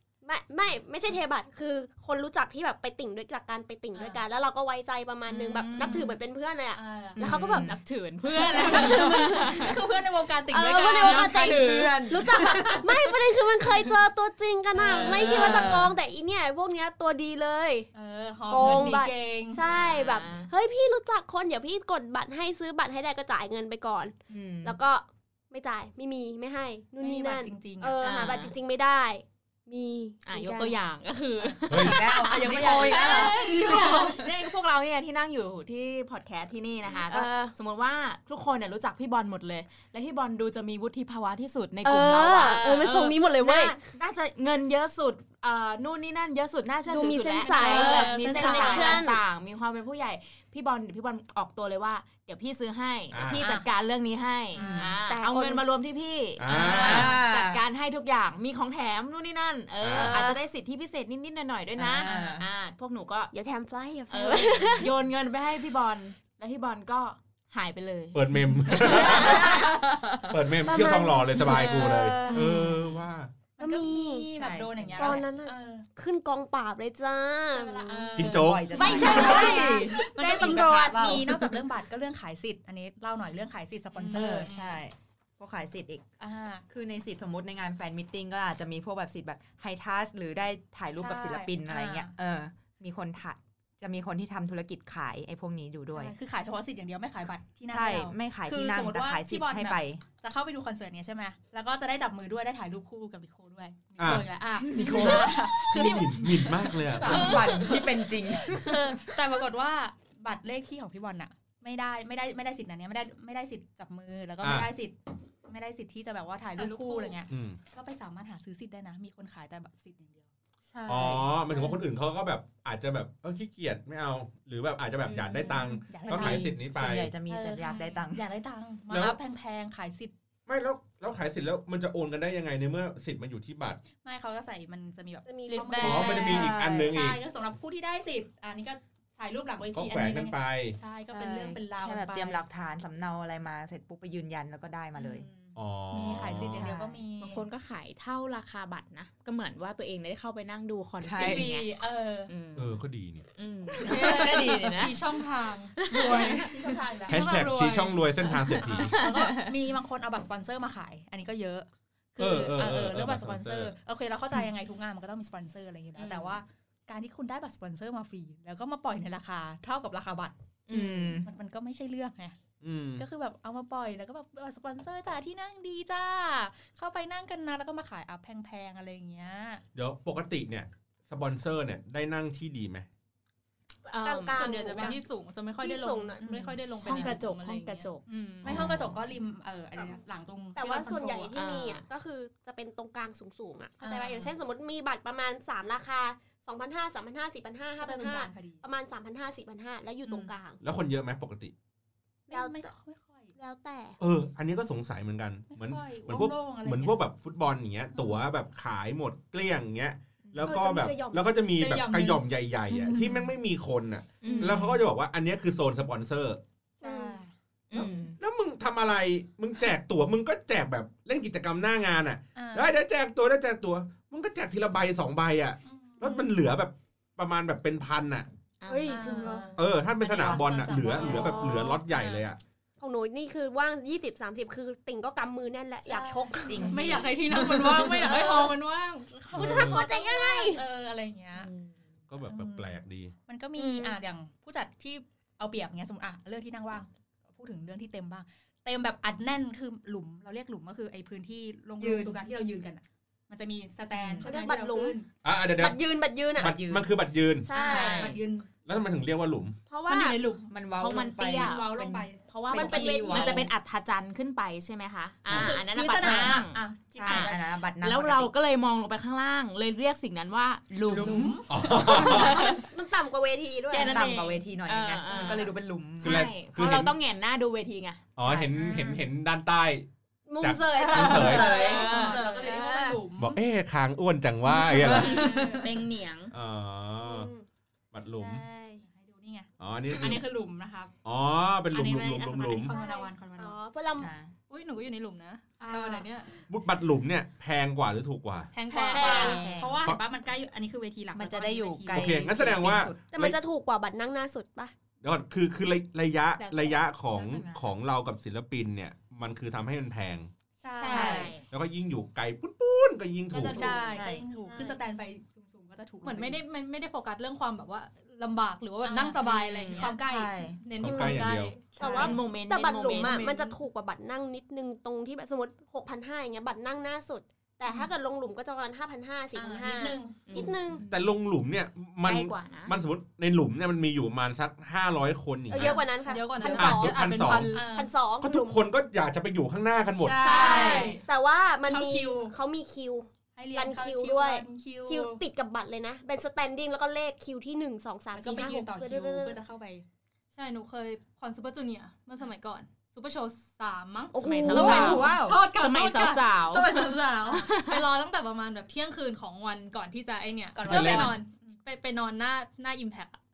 ไม่ไม่ไม่ใช่เทบัตคือคนรู้จักที่แบบไปติ่งด้วยจากการไปติ่งด้วยกัน แล้วเราก็ไว้ใจประมาณนึงแบบนับถือเหมือนเป็นเพื่อนเลยอะ อ่า แล้วเขาก็แบบ นับถือเพื่อนแล้ว ก็คือเพื่อนในวงการติ่ง เออยด้วเพื่อนในวง กั กาน รแต่ง เพื่อน รู้จักแบบไม่ประเด็นคือมันเคยเจอตัวจริงกันอะ เออ ไม่คิดว่าจะกองแต่อีเนี่ยพวกเนี้ยตัวดีเลย เออหอมเงินดีเก่ง ใช่แบบ อ่า เฮ้ยพี่รู้จักคนเดี๋ยวพี่กดบัตรให้ซื้อบัตรให้ได้ก็จ่ายเงินไปก่อน แล้วก็ไม่จ่ายไม่มีไม่ให้นู่นนี่นั่น จริงๆ เอออะหาบัตรจริง ๆ ไม่ได้ มี อ่ะ มี ยก ได้ ตัวอย่างก็คือ อีกแล้ว อ่ะยกตัวอย่าง เนี่ยพวกเราเนี่ยที่นั่งอยู่ที่พอดแคสต์ที่นี่นะคะก็ เออ สมมติว่าทุกคนเนี่ยรู้จักพี่บอลหมดเลย และพี่บอลดูจะมีวุฒิภาวะที่สุดใน เอก ลุ่มเรา อ อะ เออมันทรงนี้หมดเลยเว้ย น่าน่าจะเงินเยอะสุดเอ่อนู่นนี่นั่นเยอะสุดน่าเชื่อ ดู ถือ มี สุด เส้น แล้ว สาย เออ แบบ มีเส้น connection สายต่างๆมีความเป็นผู้ใหญ่พี่บอลเดี๋ยวพี่บอลออกตัวเลยว่าเดี๋ยวพี่ซื้อให้เดี๋ยวพี่จัดการเรื่องนี้ให้อ่า แต่ เอาเงินมารวมที่พี่ อ่า อ่า จัดการให้ทุกอย่าง มีของแถมนู่นนี่นั่น เออ อ่า อาจจะได้สิทธิพิเศษนิดๆหน่อยๆด้วยนะ อ่า อ่า พวกหนูก็ อย่าแถมไฟล์อย่าแถ เอ ม อ โยนเงินไปให้พี่บอล แล้วพี่บอลก็หายไปเลย เปิดเมม เปิดเมมเที่ยวทองหล่อเลยสบายกูเลย เออว่า ก็มี ที่แบบโดนอย่างเงี้ย ตอนนั้นอะ เออ ขึ้นกองปราบเลยจ้า เออ กินโจ๊ก ไม่ใช่ไม่ใช่ มันก็มีแบบว่ามีนอกจากเรื่องบัตรก็เรื่องขายสิทธิ์ อันนี้เล่าหน่อยเรื่องขายสิทธิ์สปอนเซ เอ อ อ ร์ ใช่พวกขายสิทธิ์อีก อ่า คือในสิทธิ์สมมติในงานแฟนมิทติ้งก็อาจจะมีพวกแบบสิทธิ์แบบไฮทัสหรือได้ถ่ายรูปกับศิลปิน ใช่ อะไรเงี้ยเออ มีคนถ่ายจะมีคนที่ทำธุรกิจขายไอ้พวกนี้ดูด้วย ใช่คือขายเฉพาะสิทธิ์อย่างเดียวไม่ขายบัตรที่นั่ง ใช่ ให้เรา ไม่ขาย คือ ที่นั่ ส ง มมติ แต่ ว่า ขายสิท พี่บอล ธิ์ให้ แบบ ไป จะเข้าไปดูคอนเสิร์ตเนี้ยใช่ไหมแล้วก็จะได้จับมือด้วยได้ถ่ายรูปคู่กับนิโคด้วยนิ อ่า โคอีกแล้วอ่ะนิโคคือ หมิ่นหมิ่นมากเลยอะ สามวันที่เป็นจริง คือแต่ปรากฏว่าบัตรเลขที่ของพี่บอลอะไม่ได้ไม่ได้ไม่ได้สิทธิ์นั้นเนี้ยไม่ได้ไม่ได้สิทธิ์จับมือแล้วก็ไม่ อ่า ได้สิทธิ์ไม่ได้สิทธิ์ที่จะแบบว่าถ่ายรูปคู่อะไรเงี้ย อืม ก็ไปสามารถหาซื้อสิทธิ์ได้นะ มีคนขายแต่แบบสิทธิ์อย่างเดียว ใช่ อ๋อหมายถึงว่าคนอื่นเขาก็แบบอาจจะแบบเออขี้เกียจไม่เอา หรือแบบอาจจะแบบอยากได้ตังค์ อยากได้ตังค์ ก็ขายสิทธิ์นี้ไป ส่วนใหญ่จะมีแต่อยากได้ตังค์ อยากได้ตังค์มา แล้ว อัพแพงๆขายสิทธิ์ ไม่แล้วแล้วขายสิทธิ์แล้วมันจะโอนกันได้ยังไงในเมื่อสิทธิ์มันอยู่ที่บัตร ไม่เขาจะใส่มันจะมีแบบ จะมี ลิปแบ อ๋อมันจะมีอีกอันนึงอี ใช่ ก ก็สำหรับผู้ที่ได้สิทธิ์อันนี้ก็ถ่ายรูปหลังเว ก็ ที แขวนกันไป ใช่ก็เป็นเรื่องเป็นราว แค่แบบ กันไป เตรียมหลักฐานสำเนาอะไรมาเสร็จปุ๊บไปยืนยันแล้วก็ได้มาเลย อื อ๋อ มมีขายสิทธิ์อย่างเดียวก็มี บางคนก็ขายเท่าราคาบัตรนะ ก็เหมือนว่าตัวเองได้เข้าไปนั่งดูคอน ใช่ เสิร์ต ฟรี ไง เออ อืม เออก็ดีนี่ อืมก็ดีนี่นะ ชี้ช่องทาง รวยชี้ช่องทางแล้ว แฮชแท็กชี้ช่องรวยเส้นทางเศรษ ฐี แล้วก็มีบางคนเอาบัตรสปอนเซอร์มาขาย อันนี้ก็เยอะคื เออเออเออ เรื่องบัตรสปอนเซอ บัตรสร์ปอนเซอร์ โอเคเราเข้าใจยังไงทุกงานมันก็ต้องมีสปอนเซอร์อะไรอย่างเงี้ยนะแต่ว่าการที่คุณได้บัตรสปอนเซอร์มาฟรีแล้วก็มาปล่อยในราคาเท่ากับราคาบัตร อืม มันมันก็ไม่ใช่เรื่องไง อืม ก็คือแบบเอามาปล่อยแล้วก็แบบสปอนเซอร์จ้าที่นั่งดีจ้า เข้าไปนั่งกันนะแล้วก็มาขายอัพแพงๆอะไรอย่างเงี้ย เดี๋ยวปกติเนี่ยสปอนเซอร์เนี่ยได้นั่งที่ดีไหม เอ่อ กลางๆ ส่วนใหญ่จะเป็นที่สูงจะไม่ค่อยได้ล ที่สู ง งหน่อย ไม่ค่อยได้ลงไป ห้องกระจก ใน ห้องกระจก อืม ไม่ห้องกระจกก็ริมเอออะไรนะหลังตรง แต่ว่า ที่เร ส่วนใหญ่ คอโทรลอะ ที่มีอ่ะก็คือจะเป็นตรงกลางสูงๆอ่ะเข้าใจ อ่า ป่ะอย่างเช่นสมมติมีบัตรประมาณ 3 ราคา 2,500 3,500 4,500 ก็จะเป็นบาน 5,500 พอดี ประมาณ 3,500 4,500 แล้วอยู่ตรงกลาง แล้วคนเยอะไหมปกติ แล้ว ไม่ค่อยไม่ค่อย แล้วแต่ เออ อันนี้ก็สงสัยเหมือนกัน เหมือน ไม่ค่อย เหมือนพวก โล่งๆอะไร เหมือนพวกแบบฟุตบอลอย่างเงี้ย ตั๋วแบบขายหมดเกลี้ยงอย่างเงี้ย แล้วก็แบบ เออจะมีกระหย่แล้วก็จะมีแบบกอมก ระหระหย่ ย่อ อ ม ม ใหญ่ๆอ่ะที่แม่งไม่มีคนอ่ะ อืม แล้วเขาก็จะบอกว่าอันเนี้ยคือโซนสปอนเซอร์ ใช่ อืม แล้วมึงทำอะไร มึงแจกตั๋ว มึงก็แจกแบบเล่นกิจกรรมหน้างานอ่ะ อ่า ได้ได้แจกตั๋วได้แจกตั๋ว มึงก็แจกทีละใบสองใบอ่ะ แล้วมันเหลือแบบประมาณแบบเป็นพันอ่ะ อ่า เฮ้ยถึงเหรอ เออ ถ้าเป็นสนามบอลอ่ะ เหลือเหลือแบบเหลือล็อตใหญ่เลยอ่ะ ของหนูนี่คือว่าง 20-30 คือติ่งก็กำมือแน่นแหละอยากชกจริง ไม่อยากให้ที่นั่งมันว่าง ไม่อยากให้ฮอลล์มันว่าง กูจะทำโปรเจกต์ยังไง เอออะไรอย่างเงี้ย ก็แบบแปลกๆดี มันก็มี อืม อ่ะอย่างผู้จัดที่เอาเปรียบเงี้ยสมมติอ่ะเรื่องที่นั่งว่าง พูดถึงเรื่องที่เต็มบ้าง เต็มแบบอัดแน่นคือหลุมเราเรียกหลุมก็คือไอ้พื้นที่ลง ยืน ตรงกลางที่เรายืนกันอ่ะมันจะมีสแตน เขาเรียกบัตรหลุม อ่ะเดี๋ยวเดี๋ย บั ว ตรยืนบัตรยืนอ่ะ บัตรมันคือบัตรยืน ใช่ ใช่ บัตรยืน แล้วทำไมถึงเรียกว่าหลุม เพราะ มั ว่าน อยู่ในหลุม มันเว้า เพราะมัน ลงไป เตี้ย เว้าลงไป เพราะว่า มั มัน เป็นเวที มันจะเป็นอัฐจันทร์ขึ้นไปใช่ไหมคะ อ่า อันนั้นนะบัตร พื้ส นั่ ม ง อ่ะที่ ใช่ อ่ะ อันนั้นบัตรนั่ง แล้วเราก็เลยมองลงไปข้างล่าง เลยเรียกสิ่งนั้นว่าหลุม อ๋อ มันต่ำกว่าเวทีด้วย แค่ มันต่ำกว่าเวทีหน่อยนึงนะ เออเออ มันก็เลยดูเป็นหลุม คืออะไร ใช่ คื เพ อเห็นราะเราต้องแหงนหน้าดูเวทีไง อ๋อ เห็น เห็น เห็นด้านใต้ มุมเสยจ้ะ มุมมุม เส เส ย ย เออเราก็เลยเรียกว่าเป็นหลุม บอก เอ๊ะคางอ้วนจังว่าอย่างเงี้ยเหรอ เป็นเหนียง อ๋อ บัตรหลุม ใช่ ให้ดูนี่ไง อ๋ออันนี้ อั คื น อ นี้คือหลุมนะครับ อ๋อ เป็นหลุมหลุมหลุมหลุมหลุม คอนวานวันคอนวาน อ๋อ วัน เพื่อเรา อ่า อุ้ยหนูก็อยู่ในหลุมนะ อ่า แต่วันไหนเนี่ย บุตรบัตรหลุมเนี่ยแพงกว่าหรือถูกกว่า แพง แพ กว่า ง แพง เพราะว่าเห็นปะมันใกล้อันนี้คือเวทีหลัก มันจะได้อยู่ไกล โอเคงั้นแสดงว่า สุด แต่มันจะถูกกว่าบัตรนั่งหน้าสุดปะ เดี๋ยวก่อนคือคือระระยะ แล้วแต่ ระยะของ แล้วแต่นะ ของเรากับศิลปินเนี่ย มันคือทำให้มันแพง ใช่ ใช่ แล้วก็ยิ่งอยู่ไกลปุ้นๆก็ยิ่ง ก็ ถูก จะถูก ใช่ ใช่ ก็ยิ่งถูก ใช่ ขึ้นสแตนไปสูงๆก็จะถูก เหมือนไม่ได้ไม่ไม่ได้โฟกัสเรื่องความแบบว่าลำบากหรือว่าแบบ อ่ นั่งสบายอะไรอย่างเงี้ย ความใกล้ ใช่ เน้นที่คคาววาม ม ใก ใกล้ ล้ อย่างเดียว แต่ว่า เน้นโมเมนต์ แต่บัตรหลุมอ่ะ เน้นโเต์ มันจะถูกกว่าบัตรนั่งนิดนึงตรงที่แบบสมมติ6 5 0 0อย่างเงี้ยบัตรนั่งหน้าสุด แต่ถ้าเกิดลงหลุมก็จะประมาณ5 5 0 0 อ่า 4 5 นิดนึง 0 0นิดนึง แต่ลงหลุมเนี่ยมัน ใกล้กว่านะ มันสมมติในหลุมเนี่ยมันมีอยู่ประมาณสักห้าร้อยคนอย่าง เออ เงี้ เยอะ ย กว่านั้นค่ะ เยอะกว่านั้ พั น นสอง อ่ะ าจเป็นพัน พันสอง ก็ทุกคนก็อยากจะไปอยู่ข้างหน้ากันหมด ใช่ ใช่ แต่ว่ามันมี เข้าคิว เขามีคิว ให้เรีย รั น น เข้า คิวด้วย รันคิว คิวติดกับบัตรเลยนะ เป็นสแตนดิ้งแล้วก็เลขคิวที่หนึ่งสองสาม แล้วก็ สี่ ไป ห้า ยื ห น ก ต่อคิวเพื่อจะเข้าไป ใช่หนูเคยคอนซูเปอร์จูเนียร์เมื่อสมัยก่อนซูเปอร์โชว์สามมั้ง โอ้โห สมัยส แล้ว าว ว้าว ๆ โทษค่ะ สมัย โทษ สาว ค่ะ สาว สมัยสาวๆไปรอตั้งแต่ประมาณแบบเที่ยงคืนของวันก่อนที่จะไอเนี่ย ก่อน เพื่อ ไป ไป เล่น นอนไปไปนอนหน้าหน้าอิมแพค